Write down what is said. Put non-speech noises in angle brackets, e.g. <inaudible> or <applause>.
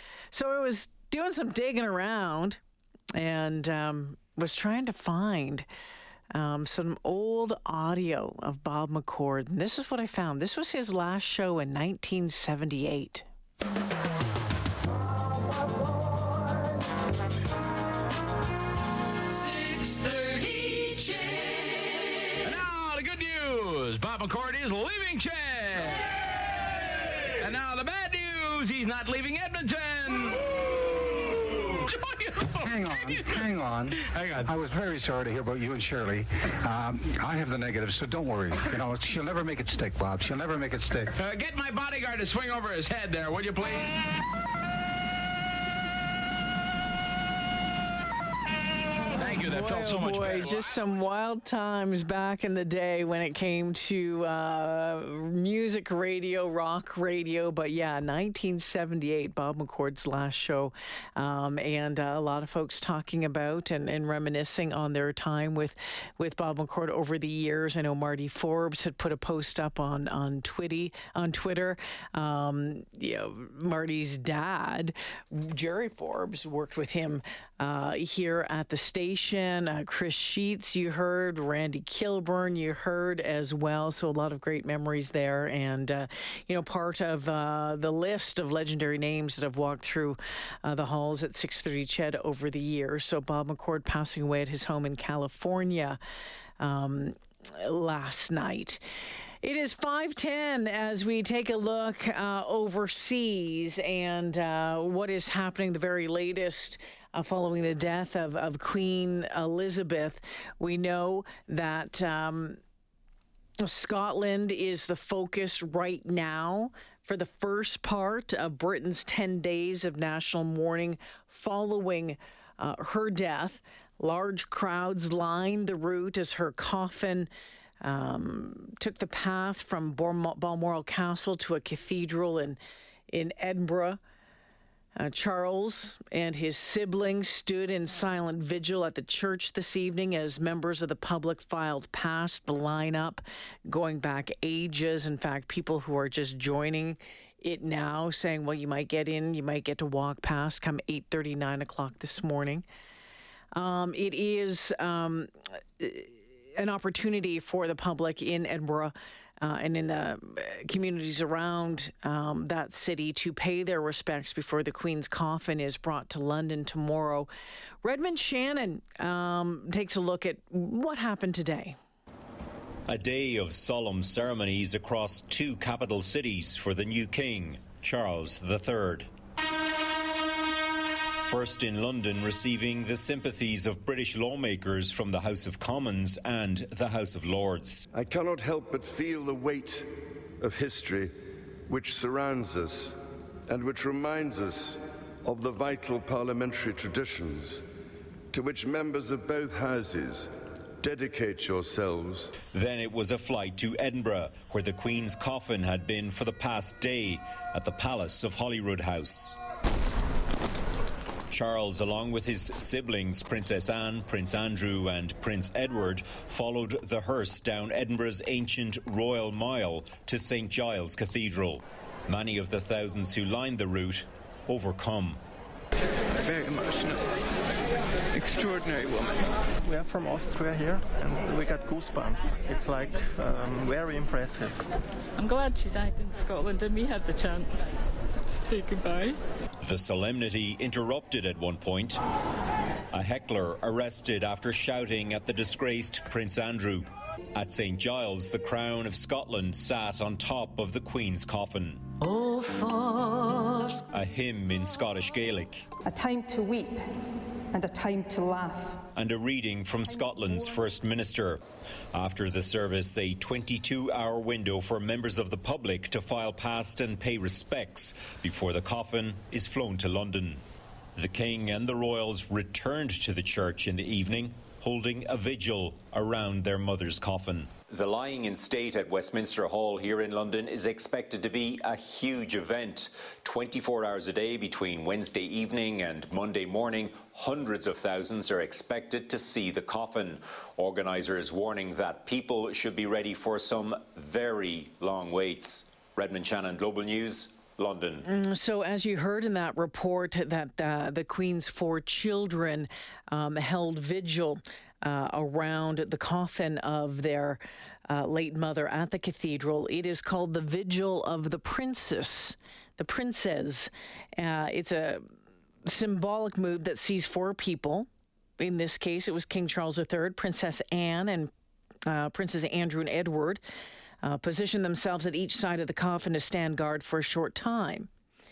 So I was doing some digging around and um, was trying to find um, some old audio of Bob McCord. And this is what I found. This was his last show in 1978. Now the good news: Bob McCord is leaving CHED. And now the bad news: he's not leaving Edmonton. <laughs> Hang on, hang on. Hang on. I was very sorry to hear about you and Shirley. Um, I have the negative, so don't worry. You know, she'll never make it stick, Bob. She'll never make it stick. Uh, get my bodyguard to swing over his head there, would you please? Thank you. That boy, felt so oh much boy, better. just some wild times back in the day when it came to uh, music radio, rock radio. But yeah, 1978, Bob McCord's last show, um, and uh, a lot of folks talking about and, and reminiscing on their time with with Bob McCord over the years. I know Marty Forbes had put a post up on on Twitty on Twitter. Um, you know, Marty's dad, Jerry Forbes, worked with him uh, here at the station. Uh, Chris Sheets, you heard. Randy Kilburn, you heard as well. So a lot of great memories there. And, uh, you know, part of uh, the list of legendary names that have walked through uh, the halls at 630 Ched over the years. So Bob McCord passing away at his home in California um, last night. It is 510 as we take a look uh, overseas and uh, what is happening, the very latest uh, following the death of, of Queen Elizabeth. We know that. Um, Scotland is the focus right now for the first part of Britain's 10 days of national mourning following uh, her death. Large crowds lined the route as her coffin um, took the path from Balmoral Castle to a cathedral in, in Edinburgh. Uh, Charles and his siblings stood in silent vigil at the church this evening as members of the public filed past the lineup, going back ages. In fact, people who are just joining it now, saying, "Well, you might get in, you might get to walk past." Come eight thirty, nine o'clock this morning. Um, it is um, an opportunity for the public in Edinburgh uh, and in the communities around um, that city to pay their respects before the Queen's coffin is brought to London tomorrow. Redmond Shannon um, takes a look at what happened today. A day of solemn ceremonies across two capital cities for the new king, Charles III. First in London, receiving the sympathies of British lawmakers from the House of Commons and the House of Lords. I cannot help but feel the weight of history which surrounds us and which reminds us of the vital parliamentary traditions to which members of both houses dedicate yourselves. Then it was a flight to Edinburgh, where the Queen's coffin had been for the past day at the Palace of Holyrood House. Charles, along with his siblings, Princess Anne, Prince Andrew, and Prince Edward, followed the hearse down Edinburgh's ancient Royal Mile to St Giles Cathedral. Many of the thousands who lined the route overcome. Very emotional. Extraordinary woman. We are from Austria here, and we got goosebumps. It's like um, very impressive. I'm glad she died in Scotland and we had the chance to say goodbye. The solemnity interrupted at one point. A heckler arrested after shouting at the disgraced Prince Andrew. At St Giles, the Crown of Scotland sat on top of the Queen's coffin. Oh, for A hymn in Scottish Gaelic. A time to weep and a time to laugh. And a reading from Scotland's First Minister. After the service, a 22 hour window for members of the public to file past and pay respects before the coffin is flown to London. The King and the royals returned to the church in the evening, holding a vigil around their mother's coffin. The lying in state at Westminster Hall here in London is expected to be a huge event. 24 hours a day between Wednesday evening and Monday morning, hundreds of thousands are expected to see the coffin. Organisers warning that people should be ready for some very long waits. Redmond Shannon, Global News. London. Mm, so, as you heard in that report, that uh, the Queen's four children um, held vigil uh, around the coffin of their uh, late mother at the cathedral. It is called the Vigil of the Princes, the Princes. Uh, it's a symbolic move that sees four people. In this case, it was King Charles III, Princess Anne, and uh, Princes Andrew and Edward. Uh, position themselves at each side of the coffin to stand guard for a short time.